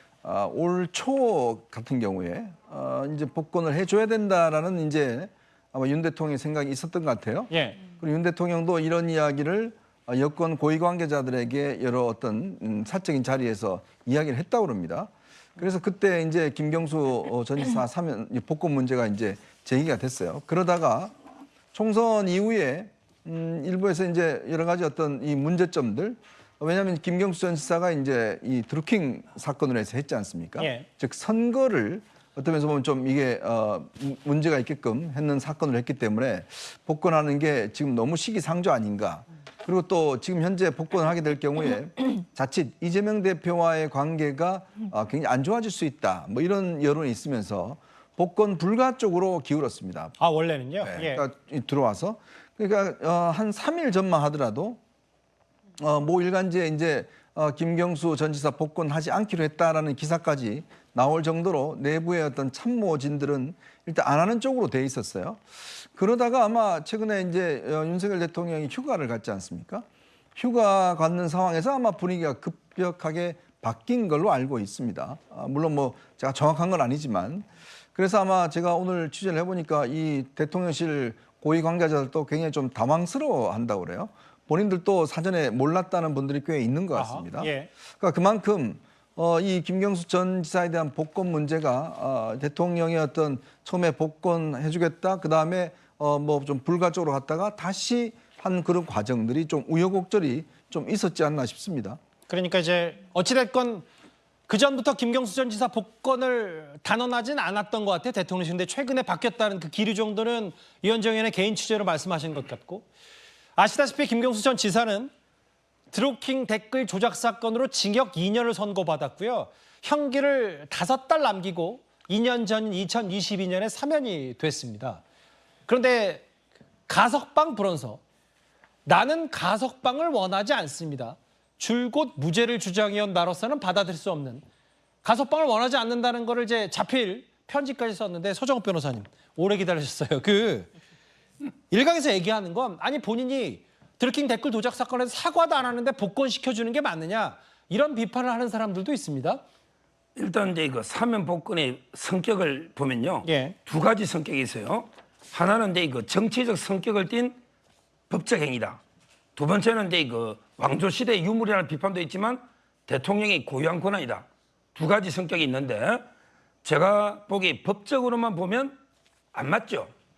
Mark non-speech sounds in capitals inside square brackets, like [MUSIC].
아, 올 초 같은 경우에 어, 이제 복권을 해줘야 된다라는 이제 아마 윤 대통령의 생각이 있었던 것 같아요. 예. 그리고 윤 대통령도 이런 이야기를 어, 여권 고위 관계자들에게 여러 어떤 음, 사적인 자리에서 이야기를 했다고 그럽니다. 그래서 그때 이제 김경수 어, 전 지사 사면 이 복권 문제가 이제 제기가 됐어요. 그러다가 총선 이후에 음, 일부에서 이제 여러 가지 어떤 이 문제점들 왜냐하면 김경수 전 지사가 이제 이 드루킹 사건으로 해서 했지 않습니까? 예. 즉 선거를 어떤 면에서 보면 좀 이게 어, 문- 문제가 있게끔 했는 사건을 했기 때문에 복권하는 게 지금 너무 시기상조 아닌가. 그리고 또 지금 현재 복권을 하게 될 경우에 [CLEARS THROAT] 자칫 이재명 대표와의 관계가 어, 굉장히 안 좋아질 수 있다. 뭐 이런 여론이 있으면서 복권 불가 쪽으로 기울었습니다. 아 원래는요. 네, 예. 그러니까 이- 들어와서 그러니까 어, 한 3일 전만 하더라도 어, 모 일간지에 이제 어, 김경수 전 지사 복권하지 않기로 했다라는 기사까지 나올 정도로 내부의 어떤 참모진들은 일단 안 하는 쪽으로 돼 있었어요. 그러다가 아마 최근에 이제 어, 윤석열 대통령이 휴가를 갔지 않습니까? 휴가 갖는 상황에서 아마 분위기가 급격하게 바뀐 걸로 알고 있습니다. 아, 물론 뭐 제가 정확한 건 아니지만 그래서 아마 제가 오늘 취재를 해보니까 이 대통령실 고위 관계자들도 굉장히 좀 당황스러워 한다고 그래요. 본인들도 사전에 몰랐다는 분들이 꽤 있는 것 같습니다. 아하, 예. 그러니까 그만큼 어, 이 김경수 전 지사에 대한 복권 문제가 어, 대통령의 어떤 처음에 복권 해주겠다, 그 다음에 어, 뭐 좀 불가적으로 갔다가 다시 한 그런 과정들이 좀 우여곡절이 좀 있었지 않나 싶습니다. 그러니까 이제 어찌됐건 그 전부터 김경수 전 지사 복권을 단언하진 않았던 것 같아요. 대통령실. 근데 최근에 바뀌었다는 그 기류 정도는 이현정 의원의 개인 취재로 말씀하신 것 같고 아시다시피 김경수 전 지사는 드루킹 댓글 조작 사건으로 징역 2년을 선고받았고요. 형기를 다섯 달 남기고 2년 전 2022년에 사면이 됐습니다. 그런데 가석방 불원서 나는 가석방을 원하지 않습니다. 줄곧 무죄를 주장해온 나로서는 받아들일 수 없는 가석방을 원하지 않는다는 거를 이제 자필 편지까지 썼는데 서정욱 변호사님 오래 기다리셨어요. 그 일각에서 얘기하는 건 아니 본인이 드루킹 댓글 도작 사건에서 사과도 안 하는데 복권 시켜주는 게 맞느냐 이런 비판을 하는 사람들도 있습니다. 일단 이제 그 사면 복권의 성격을 보면요. 예. 두 가지 성격이 있어요. 하나는 이제 그 정치적 성격을 띤 법적 행위다. 두 번째는 이제 그 왕조 시대 유물이라는 비판도 있지만 대통령의 고유한 권한이다. 두 가지 성격이 있는데 제가 보기 법적으로만 보면 안 맞죠.